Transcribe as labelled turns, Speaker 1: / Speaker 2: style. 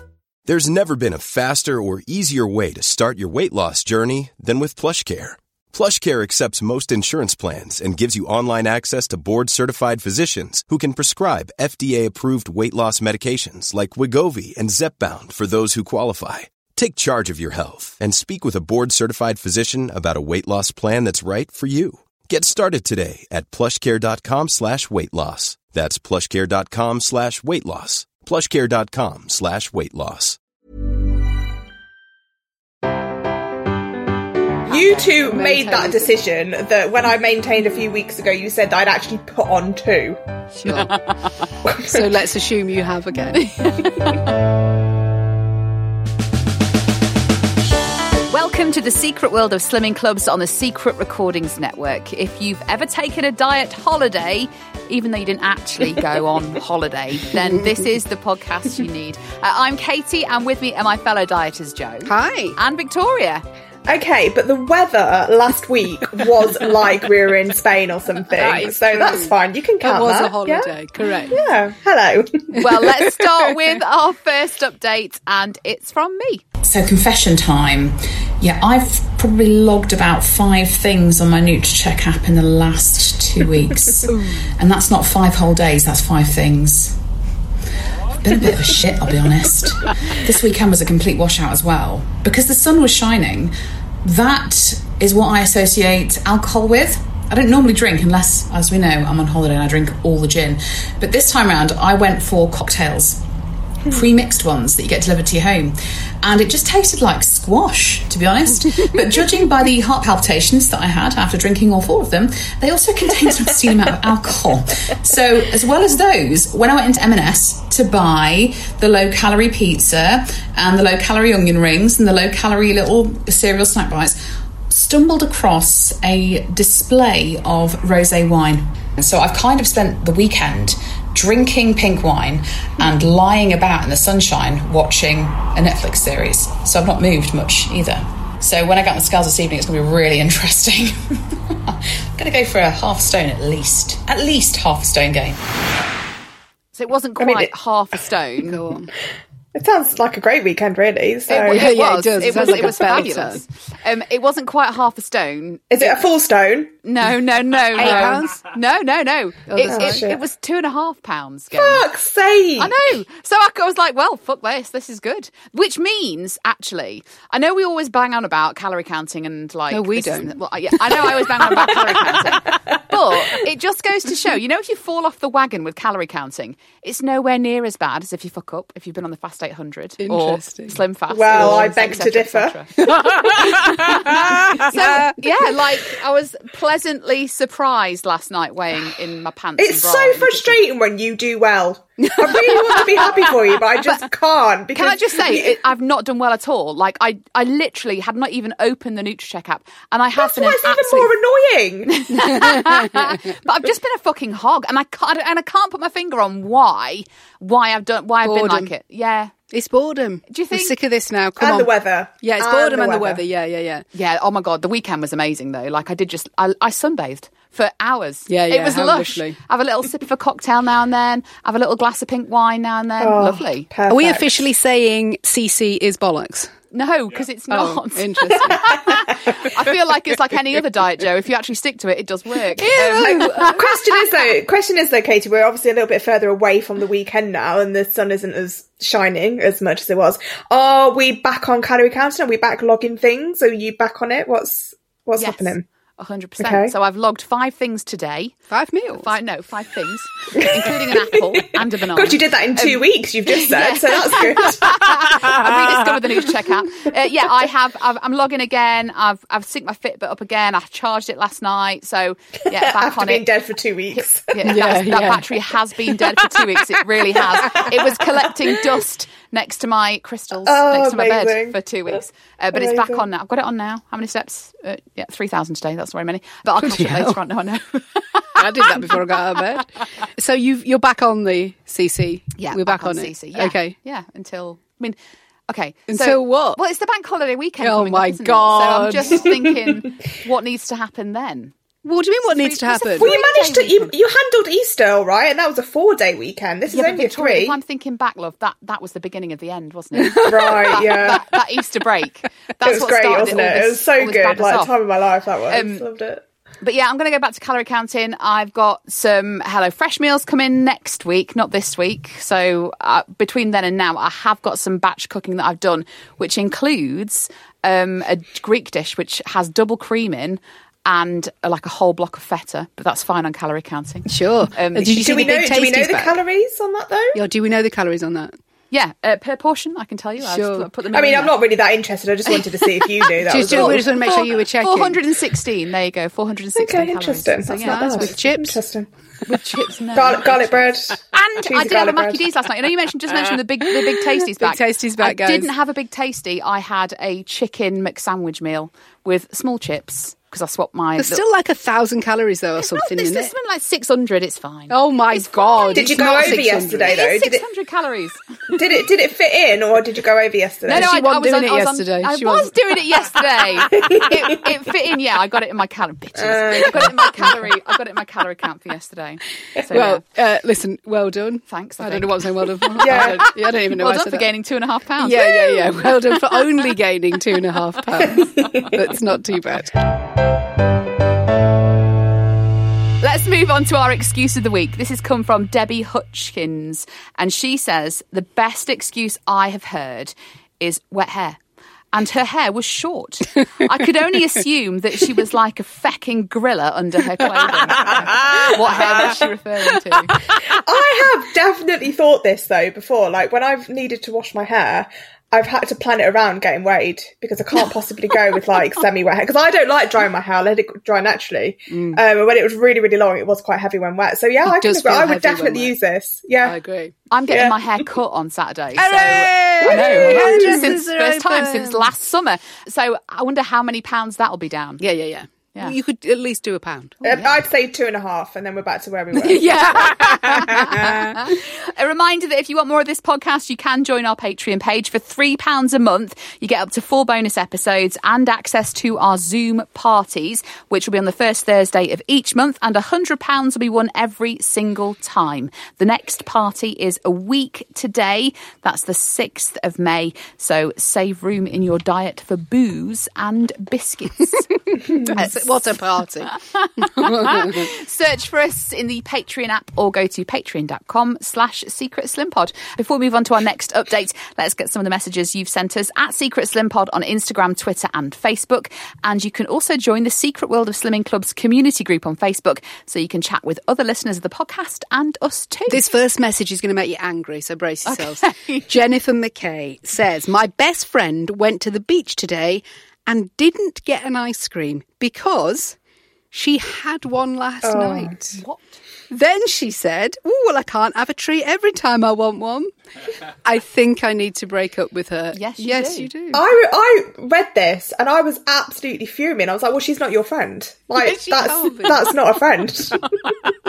Speaker 1: There's never been a faster or easier way to start your weight loss journey than with PlushCare. PlushCare accepts most insurance plans and gives you online access to board-certified physicians who can prescribe FDA-approved weight loss medications like Wigovi and Zepbound for those who qualify. Take charge of your health and speak with a board-certified physician about a weight loss plan that's right for you. Get started today at plushcare.com slash weight loss. That's plushcare.com slash weight loss. plushcare.com slash weight loss.
Speaker 2: You two made that decision that when I maintained a few weeks ago, you said I'd actually put on two.
Speaker 3: Sure. so let's assume you have again.
Speaker 4: Welcome to the secret world of slimming clubs on the Secret Recordings Network. If you've ever taken a diet holiday, even though you didn't actually go on holiday, then this is the podcast you need. Uh, I'm Katie, and with me are my fellow dieters, Joe.
Speaker 3: Hi.
Speaker 4: And Victoria.
Speaker 2: Okay, but the weather last week was like we were in Spain or something,
Speaker 3: That is
Speaker 2: so
Speaker 3: true.
Speaker 2: that's fine. You can
Speaker 3: That
Speaker 2: count
Speaker 3: was
Speaker 2: that,
Speaker 3: a holiday, correct.
Speaker 2: Yeah? yeah. Hello.
Speaker 4: Well, let's start with our first update, and it's from me.
Speaker 5: So confession time. Yeah, I've probably logged about five things on my NutriCheck app in the last two weeks, and that's not five whole days. That's five things. I've Been a bit of a shit, I'll be honest. This weekend was a complete washout as well because the sun was shining. That is what I associate alcohol with. I don't normally drink unless, as we know, I'm on holiday and I drink all the gin. But this time round, I went for cocktails pre-mixed ones that you get delivered to your home and it just tasted like squash to be honest but judging by the heart palpitations that i had after drinking all four of them they also contained an obscene amount of alcohol so as well as those when i went into m&s to buy the low calorie pizza and the low calorie onion rings and the low calorie little cereal snack bites stumbled across a display of rosé wine. And so I've kind of spent the weekend drinking pink wine and lying about in the sunshine watching a Netflix series. So I've not moved much either. So when I get on the scales this evening, it's going to be really interesting. I'm going to go for a half stone at least. At least half a stone game.
Speaker 4: So it wasn't quite
Speaker 2: mean, it-
Speaker 4: half a stone. Go on.
Speaker 2: it sounds like a great weekend, really. So,
Speaker 4: It,
Speaker 3: Oh, Yeah,
Speaker 4: it
Speaker 3: yeah, it
Speaker 4: was.
Speaker 3: does. It
Speaker 4: It was,
Speaker 3: sounds
Speaker 4: it was
Speaker 3: like a
Speaker 4: fabulous. Um, it wasn't quite half a stone.
Speaker 2: is it a full stone?
Speaker 4: No, no, no, no.
Speaker 3: pounds? Oh,
Speaker 4: No, no, no. it,
Speaker 3: that's
Speaker 4: it,
Speaker 2: right.
Speaker 4: it was two and a half pounds. Going.
Speaker 2: Fuck's sake!
Speaker 4: I know. So I c- I was like, well, fuck this. This is good. Which means, actually, I know we always bang on about calorie counting and like.
Speaker 3: No, we
Speaker 4: this
Speaker 3: don't.
Speaker 4: isn't- Well, yeah, I know I always bang on about calorie counting. But it just goes to show, you know, if you fall off the wagon with calorie counting, it's nowhere near as bad as if you fuck up, if you've been on the Fast 800 or
Speaker 3: Interesting.
Speaker 4: Slim Fast.
Speaker 2: Well,
Speaker 4: or
Speaker 2: I beg
Speaker 4: et
Speaker 2: to
Speaker 4: cetera, et
Speaker 2: differ.
Speaker 4: cetera. so, yeah, like I was pleasantly surprised last night weighing in my pants.
Speaker 2: It's
Speaker 4: and bra
Speaker 2: so
Speaker 4: and-
Speaker 2: frustrating when you do well. I really want to be happy for you, but I just can't. Because
Speaker 4: Can I just say, it, I've not done well at all. Like, I, I literally had not even opened the NutriCheck app, and I have
Speaker 2: that's
Speaker 4: been
Speaker 2: why
Speaker 4: an
Speaker 2: it's even
Speaker 4: absolute-
Speaker 2: more annoying.
Speaker 4: but I've just been a fucking hog, and I can't, and I can't put my finger on why, why I've done, why I've
Speaker 3: Boredom.
Speaker 4: been like it. Yeah,
Speaker 3: It's boredom.
Speaker 4: Do you think-
Speaker 3: I'm sick of this now. Come
Speaker 2: and
Speaker 3: on.
Speaker 2: the weather.
Speaker 3: Yeah, it's boredom and the weather. Yeah, yeah, yeah.
Speaker 4: yeah. Oh my god, the weekend was amazing though. Like, I did just, I, I sunbathed for hours.
Speaker 3: Yeah,
Speaker 4: It
Speaker 3: yeah,
Speaker 4: was
Speaker 3: how
Speaker 4: lush.
Speaker 3: lovely.
Speaker 4: Have a little sip of a cocktail now and then. Have a little glass of pink wine now and
Speaker 2: Oh,
Speaker 4: then. Lovely.
Speaker 2: Perfect.
Speaker 3: Are we officially saying CC is bollocks?
Speaker 4: No, because it's
Speaker 3: Oh,
Speaker 4: not.
Speaker 3: interesting.
Speaker 4: I feel like it's like any other diet, Joe. If you actually stick to it, it does work. Um,
Speaker 2: question is though question is though katie we're obviously a little bit further away from the weekend now and the sun isn't as shining as much as it was are we back on calorie counting are we back logging things are you back on it what's what's
Speaker 4: Yes.
Speaker 2: happening
Speaker 4: 100%.
Speaker 2: Okay.
Speaker 4: So I've logged five things today.
Speaker 3: Five meals.
Speaker 4: Five, no, five things, including an apple and a banana.
Speaker 2: god you did that in two weeks you've just said so that's good Ah.
Speaker 4: I've rediscovered the new check app. Uh, yeah, I have. I've, I'm logging again. I've I've synced my Fitbit up again. I charged it last night. So yeah, back
Speaker 2: after
Speaker 4: on
Speaker 2: being
Speaker 4: it.
Speaker 2: dead for two weeks
Speaker 4: Yeah,
Speaker 3: Yeah,
Speaker 4: that's- that
Speaker 3: yeah.
Speaker 4: battery has been dead for two weeks. It really has. It was collecting dust next to my crystals, next to my
Speaker 2: Oh, amazing.
Speaker 4: bed for two weeks. Uh, but it's back
Speaker 2: Amazing.
Speaker 4: on now. I've got it on now. How many steps? Uh, yeah, 3,000 today. That's very many. But I'll catch
Speaker 3: Bloody
Speaker 4: up
Speaker 3: hell.
Speaker 4: later on. No, I know.
Speaker 3: I did that before I got out of bed. So you've, you're back on the CC.
Speaker 4: Yeah,
Speaker 3: we're back, on, it.
Speaker 4: CC. Yeah.
Speaker 3: Okay.
Speaker 4: Yeah, until I mean, Okay.
Speaker 3: Until what?
Speaker 4: Well, it's the bank holiday weekend.
Speaker 3: Oh
Speaker 4: coming
Speaker 3: my
Speaker 4: up, isn't it? So I'm
Speaker 3: God.
Speaker 4: just thinking, what needs to happen then?
Speaker 3: What do you mean? What needs to
Speaker 4: It's a
Speaker 3: happen?
Speaker 2: Well,
Speaker 4: free-
Speaker 2: you managed to
Speaker 4: Three-day
Speaker 2: you, you handled Easter all right, and that was a four day weekend. This is
Speaker 4: but
Speaker 2: only a
Speaker 4: Victoria,
Speaker 2: three,
Speaker 4: If I'm thinking back, love, that, that was the beginning of the end, wasn't it?
Speaker 2: right? Yeah,
Speaker 4: that, that Easter break.
Speaker 2: it
Speaker 4: That's
Speaker 2: was
Speaker 4: what
Speaker 2: great,
Speaker 4: started
Speaker 2: wasn't
Speaker 4: all
Speaker 2: it?
Speaker 4: this-
Speaker 2: it was so
Speaker 4: all this
Speaker 2: good,
Speaker 4: badness
Speaker 2: like
Speaker 4: off.
Speaker 2: time of my life. That was
Speaker 4: Um,
Speaker 2: loved it.
Speaker 4: But yeah, I'm going to go back to calorie counting. I've got some HelloFresh meals coming next week, not this week. So uh, between then and now, I have got some batch cooking that I've done, which includes um, a Greek dish which has double cream in and uh, like a whole block of feta. But that's fine on calorie counting.
Speaker 3: sure. Uh,
Speaker 4: Um,
Speaker 3: did you see
Speaker 2: Do we
Speaker 3: the
Speaker 2: know?
Speaker 3: big
Speaker 2: Do we know
Speaker 3: tasties
Speaker 2: the
Speaker 3: back?
Speaker 2: calories on that though?
Speaker 3: Yeah, do we know the calories on that?
Speaker 4: Yeah, uh, per portion, I can tell you. I'll
Speaker 3: Sure.
Speaker 4: just put them
Speaker 2: I
Speaker 4: in
Speaker 2: mean,
Speaker 4: there.
Speaker 2: I'm not really that interested. I just wanted to see if you knew that.
Speaker 3: Just-
Speaker 2: was
Speaker 3: just-
Speaker 2: all.
Speaker 3: we just want to make sure you were checking.
Speaker 4: 416. There you go. 416
Speaker 2: Okay,
Speaker 4: calories.
Speaker 2: interesting.
Speaker 4: So,
Speaker 2: That's
Speaker 4: yeah,
Speaker 2: not
Speaker 4: that's
Speaker 2: bad.
Speaker 4: with
Speaker 3: chips.
Speaker 2: Interesting.
Speaker 4: with chips. No,
Speaker 2: Garlic,
Speaker 4: not
Speaker 2: garlic bread.
Speaker 4: And
Speaker 2: Cheesy
Speaker 4: I did have a
Speaker 2: garlic bread.
Speaker 4: Mackey D's last night. You know, you mentioned just mentioned the big, the big tasties back.
Speaker 3: tasties back,
Speaker 4: I
Speaker 3: guys.
Speaker 4: didn't have a big tasty. I had a chicken McSandwich meal with small chips because I swapped my.
Speaker 3: There's still like a thousand calories though, or something
Speaker 4: There's
Speaker 3: in it.
Speaker 4: something like 600. It's fine.
Speaker 3: Oh my
Speaker 4: It's
Speaker 3: god!
Speaker 4: fine.
Speaker 2: Did you
Speaker 3: it's
Speaker 2: go
Speaker 3: not
Speaker 2: over
Speaker 3: 600.
Speaker 2: yesterday, though?
Speaker 4: It's
Speaker 2: did it-
Speaker 4: 600 calories.
Speaker 2: Did it? Did it fit in, or did you go over yesterday?
Speaker 4: No, no,
Speaker 3: she
Speaker 4: I,
Speaker 3: wasn't
Speaker 4: I was
Speaker 3: doing
Speaker 4: on,
Speaker 3: it
Speaker 4: I was on-
Speaker 3: yesterday.
Speaker 4: I
Speaker 3: She
Speaker 4: was
Speaker 3: wasn't.
Speaker 4: doing it yesterday. it, it fit in. Yeah, I got it in my calorie. Bitches. I got it in my calorie. I got it in my calorie count for yesterday. So, yeah.
Speaker 3: Well, uh, listen. Well done.
Speaker 4: Thanks,
Speaker 3: I,
Speaker 4: I
Speaker 3: don't
Speaker 4: think.
Speaker 3: know what I'm saying. Well done. For.
Speaker 2: Yeah.
Speaker 3: I don't, yeah, I don't even know.
Speaker 4: well
Speaker 3: why I
Speaker 4: done
Speaker 3: said
Speaker 4: for
Speaker 3: that.
Speaker 4: gaining two and a half pounds.
Speaker 3: Yeah, yeah, yeah. Well done for only gaining two and a half pounds. That's not too bad.
Speaker 4: Let's move on to our excuse of the week. This has come from Debbie Hutchins, and she says the best excuse I have heard is wet hair. And her hair was short. I could only assume that she was like a fecking gorilla under her clothing. what hair was she referring to?
Speaker 2: I have definitely thought this though before. Like when I've needed to wash my hair, I've had to plan it around getting weighed because I can't possibly go with like semi wet hair because I don't like drying my hair. I let it dry naturally.
Speaker 4: Mm.
Speaker 2: Um, and when it was really really long, it was quite heavy when wet. So yeah, I, can
Speaker 3: does
Speaker 2: agree.
Speaker 3: feel
Speaker 2: I would
Speaker 3: heavy when
Speaker 2: definitely
Speaker 3: wet.
Speaker 2: use this. Yeah,
Speaker 3: I agree.
Speaker 4: I'm getting
Speaker 2: Yeah.
Speaker 4: my hair cut on Saturday. So
Speaker 3: Hooray!
Speaker 4: I know.
Speaker 3: Hairdressers
Speaker 4: First since,
Speaker 3: are
Speaker 4: first time
Speaker 3: open.
Speaker 4: since last summer. So I wonder how many pounds that'll be down.
Speaker 3: Yeah, yeah, yeah.
Speaker 4: Yeah.
Speaker 3: You could at least do a pound.
Speaker 2: Um, I'd say two and a half, and then we're back to where we were.
Speaker 4: Yeah. a reminder that if you want more of this podcast, you can join our Patreon page for £3 a month. You get up to four bonus episodes and access to our Zoom parties, which will be on the first Thursday of each month, and £100 will be won every single time. The next party is a week today. That's the 6th of May. So save room in your diet for booze and biscuits.
Speaker 3: What a party!
Speaker 4: Search for us in the Patreon app or go to patreon.com slash secret slim pod. Before we move on to our next update, let's get some of the messages you've sent us at Secret Slim Pod on Instagram, Twitter and Facebook. And you can also join the Secret World of Slimming Club's community group on Facebook so you can chat with other listeners of the podcast and us too.
Speaker 3: This first message is going to make you angry, so brace yourselves. Jennifer McKay says, My best friend went to the beach today and didn't get an ice cream because she had one last
Speaker 4: Oh.
Speaker 3: night.
Speaker 4: What?
Speaker 3: Then she said, Oh, well, I can't have a treat every time I want one. I think I need to break up with her.
Speaker 4: Yes, you
Speaker 3: yes,
Speaker 4: do.
Speaker 3: you do.
Speaker 2: I, re- I read this and I was absolutely fuming. I was like, well, she's not your friend. Like,
Speaker 3: She
Speaker 2: that's,
Speaker 3: can't be.
Speaker 2: that's not a friend. Who